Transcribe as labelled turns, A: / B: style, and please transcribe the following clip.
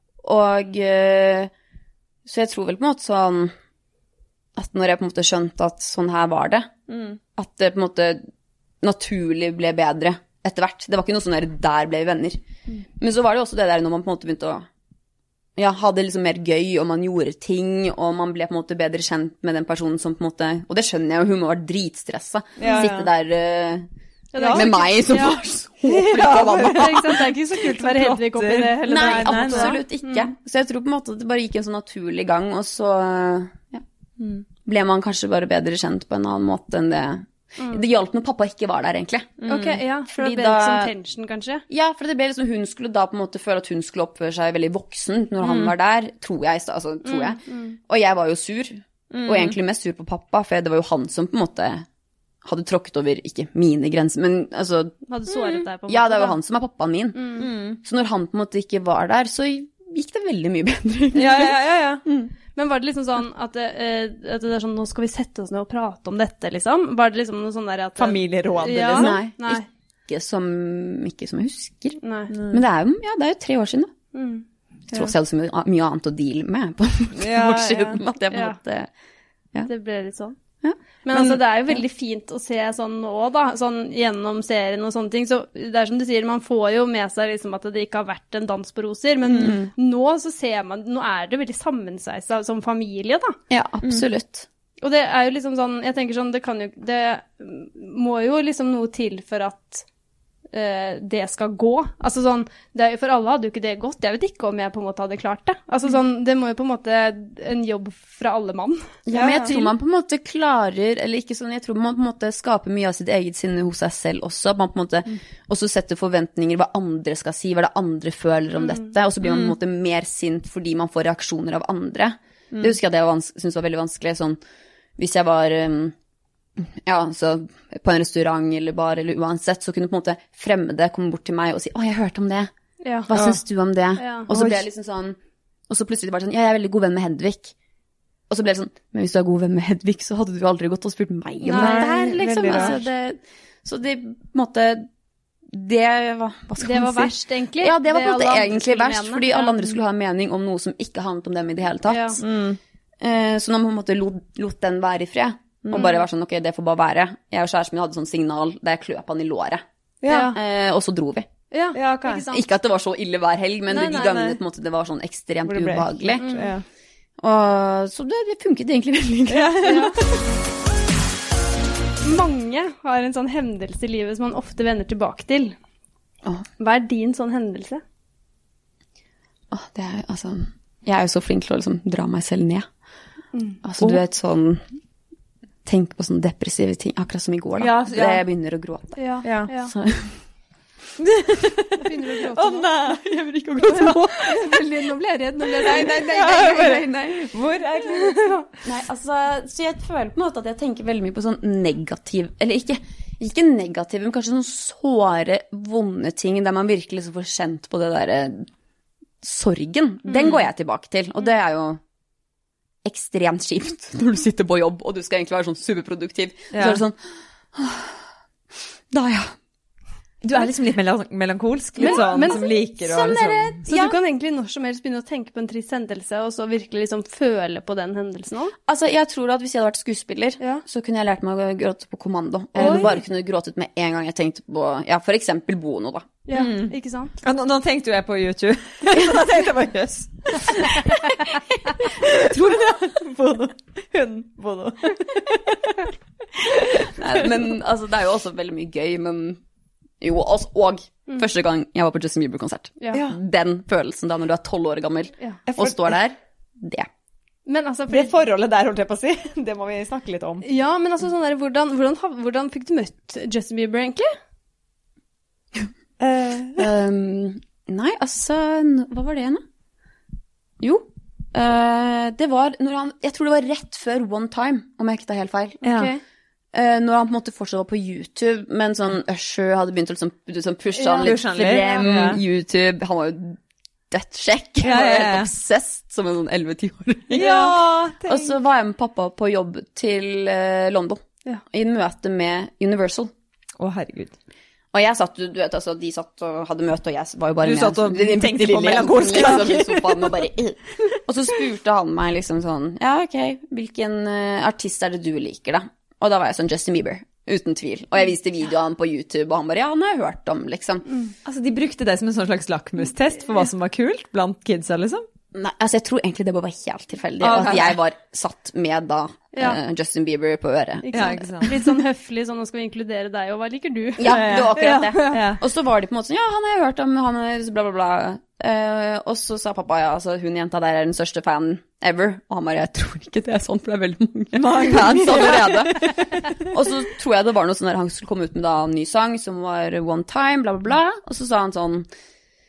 A: Og eh, Så jeg tror vel på en måte sånn at når jeg på en måte skjønte at sånn her var det, at det på en måte naturlig ble bedre etter hvert. Det var ikke noe sånn der, der ble vi venner.
B: Mm.
A: Men så var det jo også det der når man på en måte begynte å ja, ha det liksom mer gøy, og man gjorde ting, og man ble på en måte bedre kjent med den personen som på en måte Og det skjønner jeg jo, hun må ha vært dritstressa.
C: Ja, ja.
A: Sitte der eh,
B: Ja, det er
A: med
B: ikke-
A: meg som
B: ja.
A: var så forbanna.
B: Det er ikke sant, det er ikke så kult å være
C: Som
B: Hedvig oppi det Mm. hele eh,
A: Nei,
C: nei, nei.
A: absolutt ikke. Så jeg tror på en måte at det bare gikk en sånn naturlig gang, og så eh, ja,
B: Mm.
A: ble man kanskje bare bedre kjent på en annen måte enn det
B: Mm.
A: Det hjalp når pappa ikke var der, egentlig.
C: Mm.
B: Ok, ja, for
A: Fordi
B: det ble
A: da-
B: litt sånn tension, kanskje?
A: Ja, for det ble liksom hun skulle da på en måte føle at hun skulle oppføre seg veldig voksen når
B: Mm.
A: han var der, tror jeg. Altså, tror jeg. Og jeg var jo sur,
B: Mm.
A: og egentlig mest sur på pappa, for det var jo han som på en måte hadde tråkket over ikke mine grenser, men altså
B: Hadde såret deg på en måte?
A: Ja, det er
B: da. Mm.
A: jo han som er pappaen min. Så når han på en måte ikke var der, så gikk det veldig mye bedre.
C: Ja, ja, ja, ja.
B: Men var det liksom sånn at, eh, at det er sånn, nå skal vi sette oss ned og prate om dette, liksom? Var det liksom noe sånn der at
C: Familierådet,
B: Ja.
C: liksom.
A: Nei,
B: Nei.
A: Ikke, som, ikke som jeg husker.
B: Nei.
A: Men det er jo, ja, det er jo tre år siden, da.
B: Mm.
A: Jeg tror også jeg hadde så mye, mye annet å deale med på en måte
C: Ja,
A: år siden. At jeg på en
B: Ja.
A: måte
B: Det ble litt sånn.
A: Ja.
B: Men, altså, det er jo veldig fint å se sånn nå, da, sånn gjennom serien og sånne ting. Så det er som du sier, man får jo med seg liksom at det ikke har vært en dans på roser, men
A: Mm.
B: nå så ser man Nå er det veldig sammensveisa som familie, da.
A: Ja, absolutt.
B: Og det er jo liksom sånn Jeg tenker sånn, det kan jo Det må jo liksom noe til for at eh, det skal gå. Altså sånn det er, jo- For alle hadde jo ikke det gått. Jeg vet ikke om jeg på en måte hadde klart det. Altså sånn Det må jo på en måte en jobb fra alle mann.
A: Ja, men jeg tror man på en måte klarer, eller ikke sånn, jeg tror man på en måte skaper mye av sitt eget sinne hos seg selv også. At man på en måte også setter forventninger hva andre skal si, hva det andre føler om dette. Og så blir man på en måte mer sint fordi man får reaksjoner av andre. Det husker jeg at jeg vans- syntes var veldig vanskelig. Sånn hvis jeg var um, ja, så på en restaurant eller bar eller uansett, så kunne på en måte fremmede komme bort til meg og si 'Å, jeg hørte om det'.
B: Ja.
A: Hva syns du om det?
B: Ja.
A: Og så
C: Oi.
A: ble jeg liksom sånn Og så plutselig bare sånn Ja, jeg er veldig god venn med Hedvig. Og så ble det sånn Men hvis du er god venn med Hedvig, så hadde du jo aldri gått og spurt meg
B: Nei,
A: om det her, liksom.
C: veldig
A: Altså,
C: rart.
A: det, så det på en måte Det var Hva skal
B: Det var
A: man si?
B: verst, egentlig.
A: Ja, det var på en
B: alle
A: måte
B: andre
A: egentlig
B: skulle
A: verst,
B: mene.
A: fordi alle
B: Ja.
A: andre skulle ha en mening om noe som ikke handlet om dem i det hele
B: Ja.
A: tatt.
C: Mm.
A: Eh, Så når man på en måte lot, lot den være i fred, og bare var sånn ok, det får bare være. Jeg og kjæresten min hadde sånn signal der jeg kløp han i låret,
C: Ja.
A: Eh, og så dro vi.
C: Ja,
B: ikke
C: kanskje.
B: sant?
A: Ikke at det var så ille hver helg, men
C: Nei,
A: det- de
C: nei,
A: gangene
C: nei.
A: på en måte, det var sånn ekstremt
C: Hvor det ble Mm.
A: ubehagelig.
C: ekkelt, ja.
A: Og, så det, det funket egentlig veldig greit.
B: Mange har en sånn hendelse i livet som man ofte vender tilbake til.
A: Åh.
B: Hva er din sånn hendelse?
A: Åh, det er, altså, jeg er jo så flink til å liksom dra meg selv ned.
C: Mm.
A: Altså, du vet sånn Tenk på sånne depressive ting, akkurat som i går, da.
B: Ja, så- ja.
A: Det jeg begynner å gråte.
B: Ja.
C: Ja.
A: Så,
B: Begynner du å gråte nå?
C: nei, jeg vil ikke gråte nå.
B: Veldig- Nå ble jeg redd. Nå ble jeg redd.
A: nei, nei,
C: nei, nei,
A: nei.
C: Hvor er
A: Nei, altså, så jeg føler på en måte at jeg tenker veldig mye på sånn negativ Eller ikke, ikke negativ, men kanskje sånn såre, vonde ting der man virkelig liksom får kjent på det derre sorgen.
B: Mm.
A: Den går jeg tilbake til, og det er jo ekstremt kjipt når du sitter på jobb og du skal egentlig være sånn superproduktiv. Og Så
C: Ja.
A: er det sånn «Åh, Da, ja.
C: Du er liksom litt melan- melankolsk? Litt
B: Men-
C: sånn
B: men-
C: som liker å
A: sånn er
C: liksom
B: Så
A: Ja.
B: du kan egentlig når som helst begynne å tenke på en trist hendelse, og så virkelig liksom føle på den hendelsen òg?
A: Altså, jeg tror at hvis jeg hadde vært skuespiller,
B: Ja.
A: så kunne jeg lært meg å gråte på kommando. Jeg
B: Oi.
A: hadde bare kunne gråtet med en gang jeg tenkte på ja, for eksempel Bono, da.
B: Ja,
A: Mm.
B: ikke sant?
C: ja, nå, nå tenkte jo jeg på YouTube. nå tenkte jeg bare jøss. Tror du det? Bono. Hun Bono.
A: Nei, men altså, det er jo også veldig mye gøy, men jo, altså, og
C: Mm.
A: første gang jeg var på Justin Bieber-konsert.
B: Ja.
C: Ja.
A: Den følelsen da når du er tolv år gammel
B: Ja.
C: Jeg
A: og
C: får-
A: står der, det.
B: Men altså,
C: Det
B: fordi-
C: forholdet der, holdt jeg på å si, det må vi snakke litt om.
B: ja, men altså sånn der, hvordan, hvordan, hav- hvordan fikk du møtt Justin Bieber, egentlig?
A: Ehm, nei, altså, n- hva var det igjen, da? Jo, eh, det var når han Jeg tror det var rett før One Time, om jeg ikke tar helt feil.
C: Ja.
B: Ok.
A: Eh, når han på en måte fortsatt var på YouTube, men sånn Usher hadde begynt å liksom, liksom pushe
B: Ja.
A: han litt
C: Pushe han litt,
A: frem.
C: ja.
A: YouTube Han var jo dødssjekk. Han
C: Ja,
A: var
C: ja,
A: jo
C: ja.
A: helt obsessed som en sånn 11-10-åring.
C: Ja!
A: Og så var jeg med pappa på jobb til eh, London,
B: Ja.
A: i møte med Universal.
C: Å, herregud.
A: Og jeg satt, du vet, altså, de satt og hadde møte, og jeg var jo bare
C: Du
A: med.
C: satt og
A: De- de-
C: tenkte
A: de-
C: på
A: de-
C: melankolske
A: liksom,
C: tanker.
A: i sofaen og bare «Ih». Og så spurte han meg liksom sånn, ja, ok, hvilken eh, artist er det du liker da? Og da var jeg sånn, Justin Bieber, uten tvil. Og jeg viste videoen på YouTube, og han bare, ja, han har jeg hørt om, liksom.
C: Altså, De brukte det som en sånn slags lakmustest for hva som var kult blant kidsa, liksom.
A: Nei, altså jeg tror egentlig det bare var helt tilfeldig,
C: Ah,
A: og at
C: ok.
A: jeg var satt med da
B: Ja.
A: eh, Justin Bieber på øret.
B: Ikke
C: Ja,
B: sant?
C: ikke sant.
B: Litt sånn høflig sånn 'nå skal vi inkludere deg', og 'hva liker du'?
A: Ja, det var akkurat det.
C: Eh, Ja.
A: Og så var de på en måte sånn, ja, han har jeg hørt om, han er bla, bla, bla. Eh, og så sa pappa, ja, altså hun jenta der er den største fanen ever. Og han bare, jeg tror ikke det er sånn, for det er veldig mange fans allerede. og så tror jeg det var noe sånn der, han skulle komme ut med da en ny sang som var One Time, bla, bla, bla. Og så sa han sånn,